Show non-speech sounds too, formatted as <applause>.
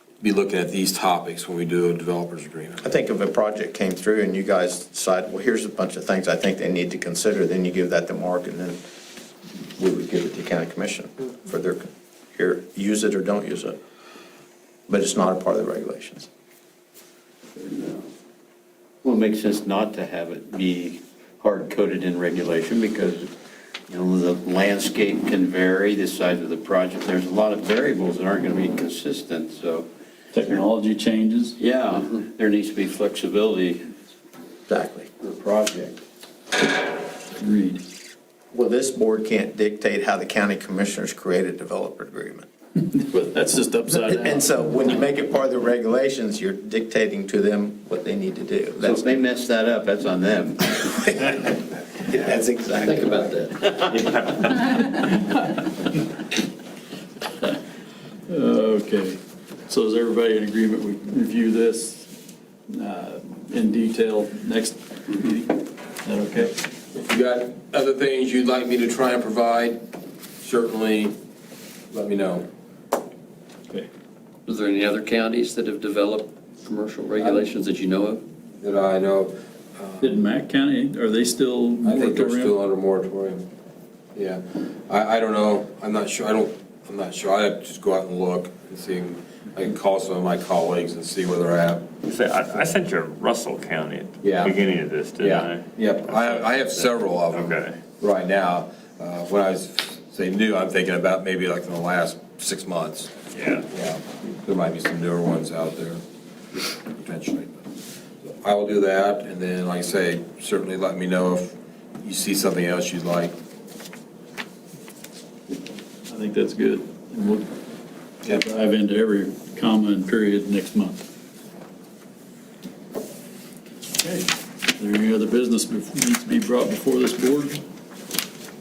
be looking at these topics when we do a developers agreement. I think if a project came through and you guys decide, well, here's a bunch of things I think they need to consider, then you give that to Mark and then we would give it to county commission for their, here, use it or don't use it. But it's not a part of the regulations. Well, it makes sense not to have it be hard-coded in regulation because, you know, the landscape can vary, the size of the project. There's a lot of variables that aren't going to be consistent, so, Technology changes. yeah, Mm-hmm. there needs to be flexibility Exactly. for the project. Agreed. Well, this board can't dictate how the county commissioners create a <laughs> developer agreement. But that's just upside down. And so when you make it part of the regulations, you're dictating to them what they need to do. So if That's, they mess that up, that's on them. that's exactly. Think about <laughs> that. Okay, so is everybody in agreement we review this uh, in detail next meeting? Is that okay? If you got other things you'd like me to try and provide, certainly let me know. Okay. Is there any other counties that have developed commercial regulations that you know of? That I know, Did Mack County, are they still I think they're moratorium? still under moratorium. Yeah, I, I don't know, I'm not sure, I don't, I'm not sure, I have to just go out and look and see. I can call some of my colleagues and see where they're at. Say, I, I sent you Russell County at Yeah. the beginning of this, didn't I? Yep, I, I have several of them. Okay. Right now, uh, when I was- say new, I'm thinking about maybe like in the last six months. Yeah. Yeah, there might be some newer ones out there potentially. So I will do that, and then, like I say, certainly let me know if you see something else you'd like. I think that's good. And we'll Yep. dive into every comma and period next month. Okay, is there any other business bef- needs to be brought before this board?